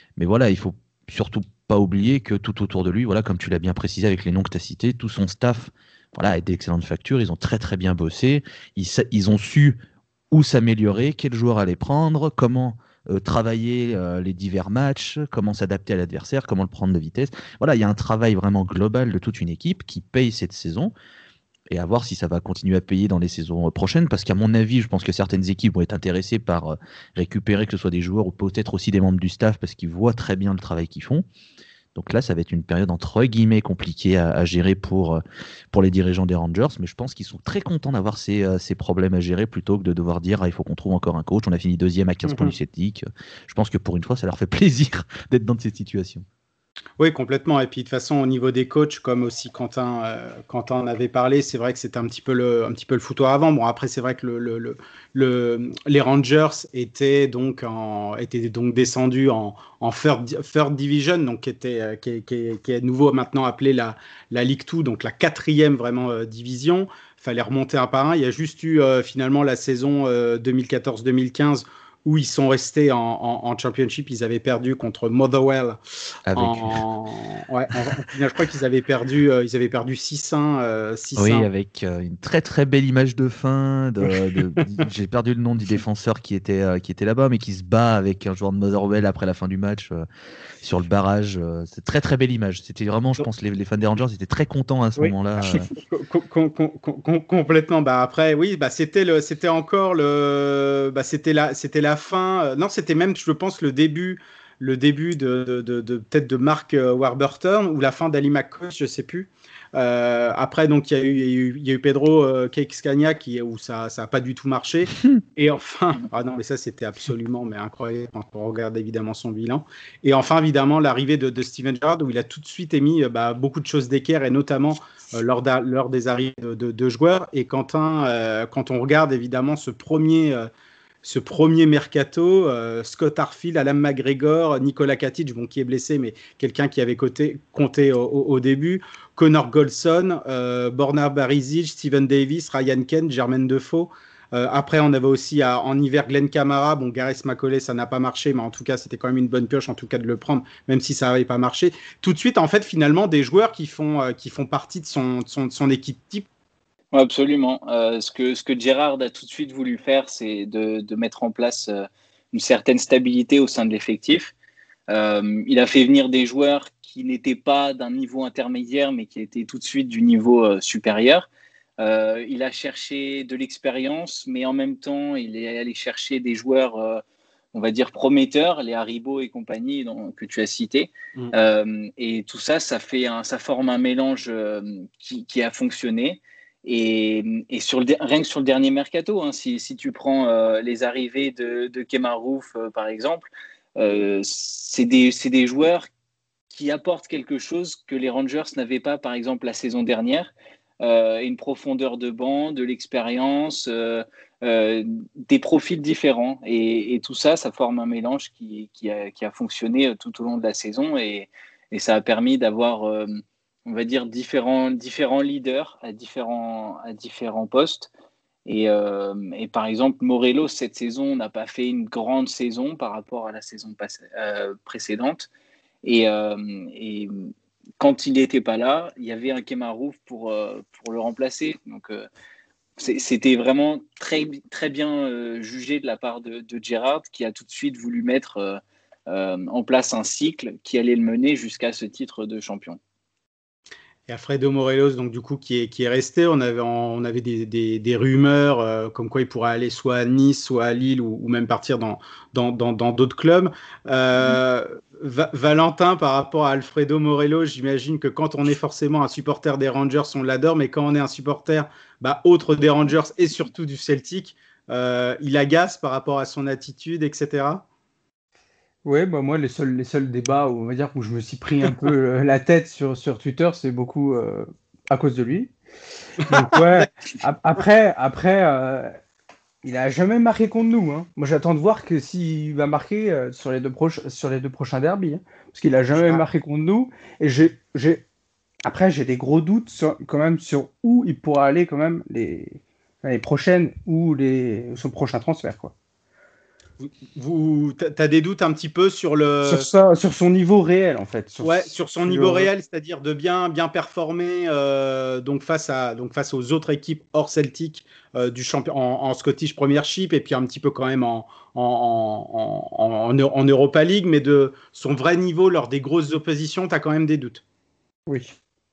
mais voilà, il faut surtout pas oublier que tout autour de lui, voilà, comme tu l'as bien précisé avec les noms que tu as cités, tout son staff voilà, est d'excellentes factures. Ils ont très très bien bossé. Ils, ils ont su où s'améliorer, quel joueur aller prendre, comment euh, travailler euh, les divers matchs, comment s'adapter à l'adversaire, comment le prendre de vitesse. Voilà, il y a un travail vraiment global de toute une équipe qui paye cette saison et à voir si ça va continuer à payer dans les saisons prochaines, parce qu'à mon avis, je pense que certaines équipes vont être intéressées par euh, récupérer que ce soit des joueurs ou peut-être aussi des membres du staff, parce qu'ils voient très bien le travail qu'ils font. Donc là, ça va être une période entre guillemets compliquée à, gérer pour, pour les dirigeants des Rangers, mais je pense qu'ils sont très contents d'avoir ces, ces, problèmes à gérer plutôt que de devoir dire ah, il faut qu'on trouve encore un coach. On a fini deuxième à 15 points mhm. du Celtic. Je pense que pour une fois, ça leur fait plaisir d'être dans cette situation. Oui, complètement. Et puis de toute façon, au niveau des coachs, comme aussi Quentin, euh, Quentin en avait parlé, c'est vrai que c'était un petit peu le, un petit peu le foutoir avant. Bon, après, c'est vrai que le, le, le, les Rangers étaient donc, en, étaient donc descendus en, en third, division, donc qui, était, euh, qui, est nouveau maintenant appelé la, la League 2, donc la quatrième vraiment euh, division. Fallait remonter un par un. Il y a juste eu euh, finalement la saison 2014-2015 où ils sont restés en, en, championship. Ils avaient perdu contre Motherwell. Avec... Ouais, je crois qu'ils avaient perdu, euh, ils avaient perdu 6-1. Euh, oui, avec euh, une très très belle image de fin. De, de, J'ai perdu le nom du défenseur qui était, qui était là-bas, mais qui se bat avec un joueur de Motherwell après la fin du match sur le barrage. C'est très très belle image. C'était vraiment, je pense, les, les, fans des Rangers étaient très contents à ce moment-là. complètement. Bah après, oui, bah c'était le, c'était encore le, bah c'était la, c'était la fin. Euh, non, c'était même, je pense, le début, le début de, de, peut-être de Mark euh, Warburton ou la fin d'Ali McCoy, je sais plus. Euh, après, donc, il y, a eu, y, a eu Pedro euh, qui, où ça n'a pas du tout marché. Et enfin, ah non, mais ça, c'était absolument mais incroyable quand on regarde évidemment son bilan. Et enfin, évidemment, l'arrivée de, Steven Gerrard, où il a tout de suite émis bah, beaucoup de choses d'équerre, et notamment lors, lors, des arrivées de, joueurs. Et Quentin, quand on regarde évidemment ce premier ce premier mercato, euh, Scott Arfield, Alan McGregor, Nicolas Katic, bon, qui est blessé, mais quelqu'un qui avait compté au, début, Connor Goldson, euh, Borna Barizic, Steven Davis, Ryan Kent, Jermaine Defoe. Euh, après, on avait aussi en hiver Glenn Camara. Bon, Gareth Macaulay, ça n'a pas marché, mais en tout cas, c'était quand même une bonne pioche, en tout cas, de le prendre, même si ça n'avait pas marché. Tout de suite, en fait, finalement, des joueurs qui font, qui font partie de son, de son équipe type Absolument. Euh, ce, que, ce que Gérard a tout de suite voulu faire, c'est de, de, mettre en place euh, une certaine stabilité au sein de l'effectif. Euh, il a fait venir des joueurs qui n'étaient pas d'un niveau intermédiaire, mais qui étaient tout de suite du niveau supérieur. il a cherché de l'expérience, mais en même temps, il est allé chercher des joueurs, on va dire, prometteurs, les Haribo et compagnie que tu as cités. Mm. et tout ça, ça, fait un, ça forme un mélange qui, qui, a fonctionné. Et, rien que sur le dernier mercato, hein, si, tu prends euh, les arrivées de, de Kemarouf, euh, par exemple, euh, c'est des, joueurs qui apportent quelque chose que les Rangers n'avaient pas, par exemple, la saison dernière. une profondeur de banc, de l'expérience, des profils différents. Et, tout ça, ça forme un mélange qui, a, fonctionné tout au long de la saison et ça a permis d'avoir on va dire, différents, différents leaders à différents, à différents postes. Et, euh, et, par exemple, Morello, cette saison, n'a pas fait une grande saison par rapport à la saison euh, précédente. Et, euh, et, quand il n'était pas là, il y avait un Kemarouf pour, pour le remplacer. Donc, c'était vraiment très, très bien jugé de la part de, de Gerrard, qui a tout de suite voulu mettre en place un cycle qui allait le mener jusqu'à ce titre de champion. Et Alfredo Morelos, donc du coup, qui est, qui est resté. On avait, on avait des, des, rumeurs euh, comme quoi il pourrait aller soit à Nice, soit à Lille, ou, ou même partir dans d'autres dans, dans, clubs. Euh, Valentin, par rapport à Alfredo Morelos, j'imagine que quand on est forcément un supporter des Rangers, on l'adore, mais quand on est un supporter bah, autre des Rangers et surtout du Celtic, euh, il agace par rapport à son attitude, etc. Ouais, bah moi, les seuls, les seuls débats où, on va dire, où je me suis pris un peu euh, la tête sur, sur Twitter, c'est beaucoup euh, à cause de lui. Donc, ouais, après, après euh, il a jamais marqué contre nous. Hein. Moi, j'attends de voir que s'il va marquer sur, les deux sur les deux prochains derbies. Hein, parce qu'il a jamais marqué contre nous. Et j'ai, après, j'ai des gros doutes sur, quand même sur où il pourra aller quand même les, les prochaines ou les, son prochain transfert. Quoi. Vous, as des doutes un petit peu sur le sur, ça, sur son niveau réel en fait. Sur, ouais, sur son niveau réel, c'est-à-dire de bien bien performer euh, donc face à donc face aux autres équipes hors Celtic euh, du champion en, Scottish Premiership et puis un petit peu quand même en en, en, en Europa League, mais de son vrai niveau lors des grosses oppositions, tu as quand même des doutes. Oui.